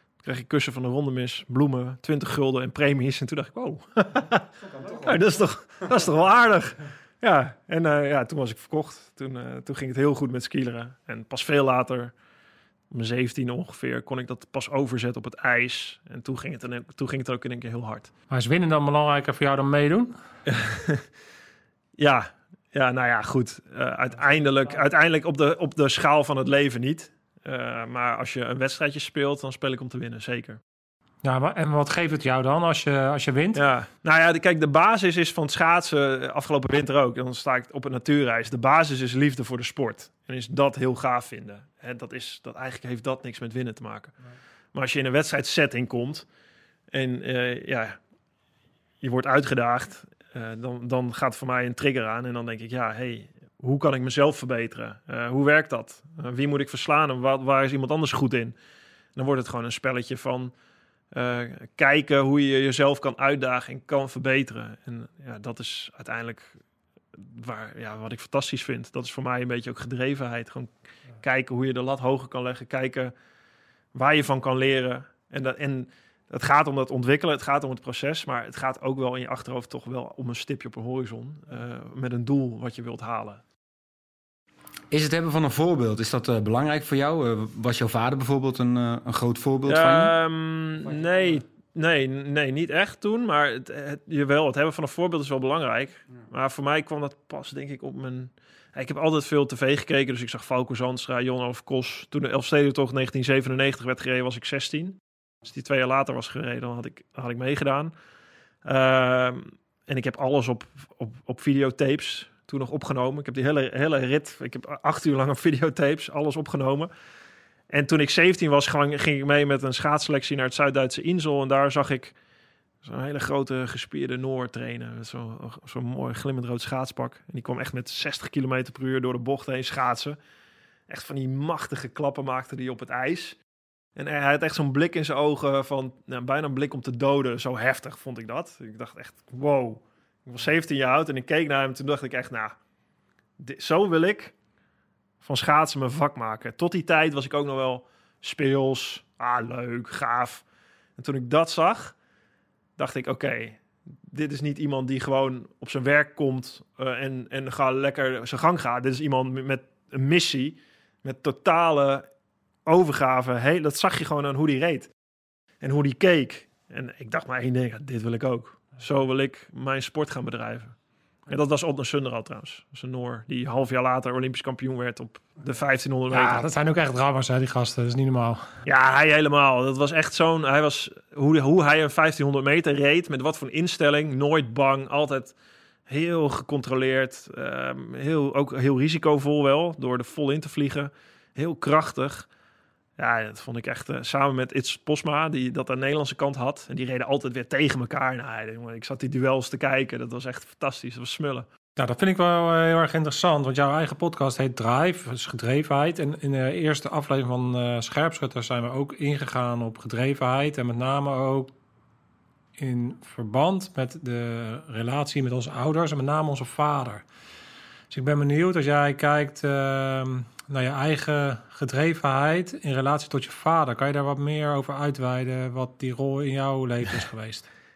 Kreeg ik kussen van de rondemis, bloemen, 20 gulden en premies. En toen dacht ik, wow, nou, dat, is toch, dat is toch wel aardig. Ja, en eh, ja, toen was ik verkocht. Toen, eh, toen ging het heel goed met skileren. En pas veel later, mijn 17 ongeveer, kon ik dat pas overzetten op het ijs. En toen ging het, dan, toen ging het ook in één keer heel hard. Maar is winnen dan belangrijker voor jou dan meedoen? Ja, ja nou ja, goed. Eh, uiteindelijk, uiteindelijk op, de, op de schaal van het leven niet. Eh, maar als je een wedstrijdje speelt, dan speel ik om te winnen, zeker. Ja, maar, en wat geeft het jou dan als je, als je wint? Ja, nou ja, de, kijk, de basis is van het schaatsen, eh, afgelopen winter ook. Dan sta ik op een natuurreis. De basis is liefde voor de sport. En is dat heel gaaf vinden. Hè, dat is, dat, eigenlijk heeft dat niks met winnen te maken. Maar als je in een wedstrijdsetting komt en eh, ja, je wordt uitgedaagd, eh, dan, dan gaat voor mij een trigger aan. En dan denk ik, ja, hey, hoe kan ik mezelf verbeteren? Hoe werkt dat? Wie moet ik verslaan en waar, waar is iemand anders goed in? Dan wordt het gewoon een spelletje van eh, kijken hoe je jezelf kan uitdagen en kan verbeteren. En ja, dat is uiteindelijk waar, ja, wat ik fantastisch vind. Dat is voor mij een beetje ook gedrevenheid. Gewoon kijken hoe je de lat hoger kan leggen. Kijken waar je van kan leren. En, dat, en het gaat om dat ontwikkelen, het gaat om het proces. Maar het gaat ook wel in je achterhoofd toch wel om een stipje op een horizon. eh, met een doel wat je wilt halen. Is het hebben van een voorbeeld, is dat eh, belangrijk voor jou? Eh, was jouw vader bijvoorbeeld een, eh, een groot voorbeeld van je? Ehm, nee, nee, nee, niet echt toen. Maar het, het, jawel, het hebben van een voorbeeld is wel belangrijk. Maar voor mij kwam dat pas, denk ik, op mijn... Ik heb altijd veel tv gekeken, dus ik zag Falco Zandstra, Jon of Kos. Toen de Elfstedentocht 1997 werd gereden, was ik 16. Als die twee jaar later was gereden, dan had ik, had ik meegedaan. Ehm, en ik heb alles op, op, op videotapes toen nog opgenomen. Ik heb die hele, hele rit, ik heb acht uur lang op videotapes, alles opgenomen. En toen ik 17 was, ging, ik mee met een schaatsselectie naar het Zuid-Duitse Insel. En daar zag ik zo'n hele grote gespierde Noor trainen. Met zo'n zo'n mooi glimmend rood schaatspak. En die kwam echt met 60 km per uur door de bocht heen schaatsen. Echt van die machtige klappen maakte hij op het ijs. En hij had echt zo'n blik in zijn ogen van nou, bijna een blik om te doden. Zo heftig vond ik dat. Ik dacht echt, wow. Ik was 17 jaar oud en ik keek naar hem. Toen dacht ik echt, nou, zo wil ik van schaatsen mijn vak maken. Tot die tijd was ik ook nog wel speels. Ah, leuk, gaaf. En toen ik dat zag, dacht ik, oké, dit is niet iemand die gewoon op zijn werk komt eh, en, en ga lekker zijn gang gaat. Dit is iemand met, een missie, met totale overgave. Hey, dat zag je gewoon aan hoe die reed. En hoe die keek. En ik dacht maar één ding, dit wil ik ook. Zo wil ik mijn sport gaan bedrijven. En dat was Otto Sunderal trouwens. Dat is een Noor die half jaar later Olympisch kampioen werd op de 1500 meter. Ja, dat zijn ook echt rammers, hè, die gasten. Dat is niet normaal. Ja, hij helemaal. Dat was echt zo'n. Hij was hoe, hoe hij een 1500 meter reed, met wat voor instelling, nooit bang, altijd heel gecontroleerd, ehm, heel, ook heel risicovol wel, door er vol in te vliegen. Heel krachtig. Ja, dat vond ik echt eh, samen met Its Posma, die dat aan de Nederlandse kant had. En die reden altijd weer tegen elkaar. Nou, ik zat die duels te kijken. Dat was echt fantastisch. Dat was smullen. Nou, dat vind ik wel eh, heel erg interessant, want jouw eigen podcast heet Drive, dus gedrevenheid. En in de eerste aflevering van eh Scherpschutters zijn we ook ingegaan op gedrevenheid. En met name ook in verband met de relatie met onze ouders en met name onze vader. Dus ik ben benieuwd als jij kijkt ehm, naar je eigen gedrevenheid in relatie tot je vader. Kan je daar wat meer over uitweiden wat die rol in jouw leven is geweest?